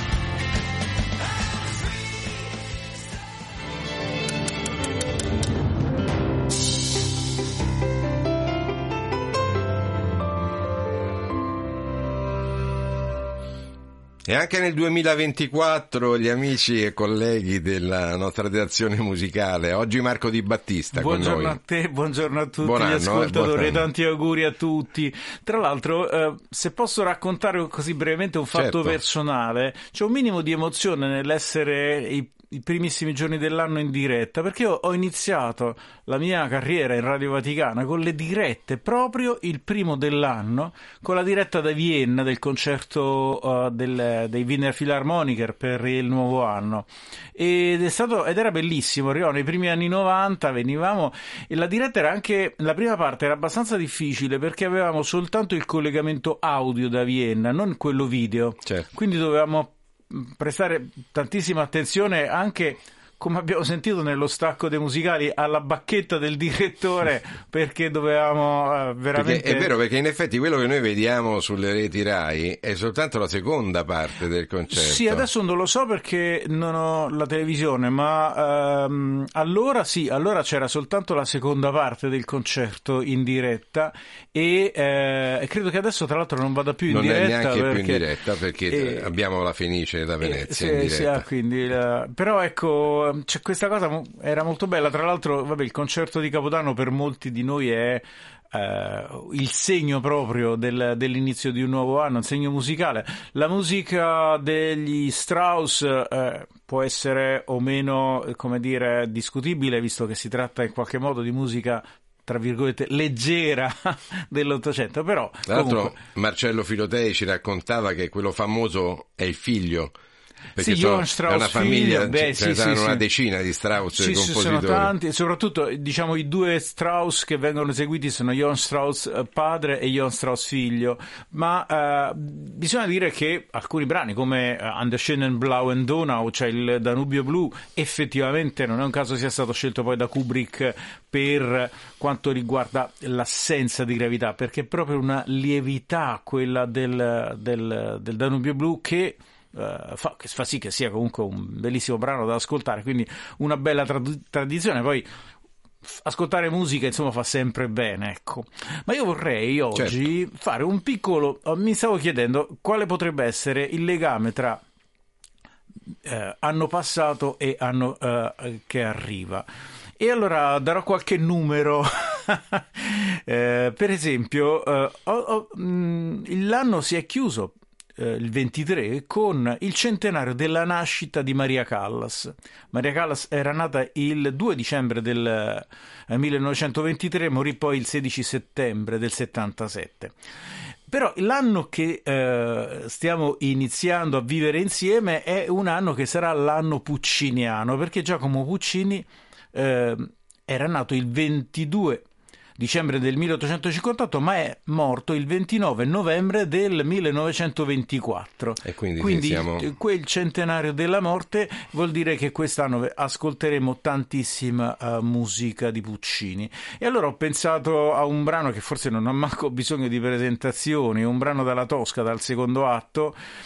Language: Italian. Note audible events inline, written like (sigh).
E anche nel 2024 gli amici e colleghi della nostra redazione musicale, oggi Marco Di Battista con Buongiorno a te, buongiorno a tutti Buon gli anno, eh, ascoltatori, tanti auguri a tutti. Tra l'altro, eh, se posso raccontare così brevemente un fatto Certo. personale, c'è un minimo di emozione nell'essere i, primissimi giorni dell'anno in diretta, perché io ho iniziato la mia carriera in Radio Vaticana con le dirette proprio il primo dell'anno, con la diretta da Vienna del concerto eh, del- dei Wiener Philharmoniker per il nuovo anno. Ed, è stato, ed era bellissimo, arrivavo nei primi anni 90, venivamo e la diretta era anche, la prima parte era abbastanza difficile perché avevamo soltanto il collegamento audio da Vienna, non quello video. Certo. Quindi dovevamo prestare tantissima attenzione anche come abbiamo sentito nello stacco dei musicali alla bacchetta del direttore (laughs) perché dovevamo eh, Perché veramente è vero, perché in effetti quello che noi vediamo sulle reti RAI è soltanto la seconda parte del concerto. Sì, adesso non lo so perché non ho la televisione, ma ehm, allora sì, allora c'era soltanto la seconda parte del concerto in diretta e eh, credo che adesso tra l'altro non vada più in non diretta è neanche perché... più in diretta perché eh, abbiamo la Fenice da Venezia in sì, sì, diretta. ah, quindi, eh, però ecco, c'è questa cosa era molto bella. Tra l'altro, vabbè, il concerto di Capodanno per molti di noi è eh, il segno proprio del- dell'inizio di un nuovo anno, un segno musicale. La musica degli Strauss eh, può essere o meno, eh, come dire, discutibile, visto che si tratta in qualche modo di musica tra virgolette leggera (laughs) dell'Ottocento, però Tra l'altro comunque- Marcello Filotei ci raccontava che quello famoso è il figlio. Perché Sì, sono- Strauss è una famiglia, figlio, beh, ce ne sì, saranno sì, una sì. decina di Strauss Sì, ci sono compositori. tanti, soprattutto diciamo i due Strauss che vengono eseguiti sono Johann Strauss eh, padre e Johann Strauss figlio, ma eh, bisogna dire che alcuni brani come eh, An der schönen blauen Donau, cioè il Danubio blu, effettivamente non è un caso sia stato scelto poi da Kubrick per quanto riguarda l'assenza di gravità, perché è proprio una lievità quella del, del- del Danubio blu che eh, fa, che fa sì che sia comunque un bellissimo brano da ascoltare, quindi una bella trad- tradizione. Poi ascoltare musica insomma fa sempre bene, ecco. Ma io vorrei oggi fare un piccolo. oh, Mi stavo chiedendo quale potrebbe essere il legame tra eh, anno passato e anno eh, che arriva. E allora darò qualche numero. (laughs) Eh, per esempio, eh, ho- ho- mh, l'anno si è chiuso eh, il 23 con il centenario della nascita di Maria Callas. Maria Callas era nata il 2 dicembre del eh, 1923, morì poi il 16 settembre del 77. Però l'anno che eh, stiamo iniziando a vivere insieme è un anno che sarà l'anno pucciniano, perché Giacomo Puccini eh, era nato il 22 dicembre del 1858, ma è morto il 29 novembre del 1924. E quindi, quindi siamo... Eh, quel centenario della morte vuol dire che quest'anno ascolteremo tantissima uh, musica di Puccini. E allora ho pensato a un brano che forse non ha manco bisogno di presentazioni, un brano dalla Tosca, dal secondo atto,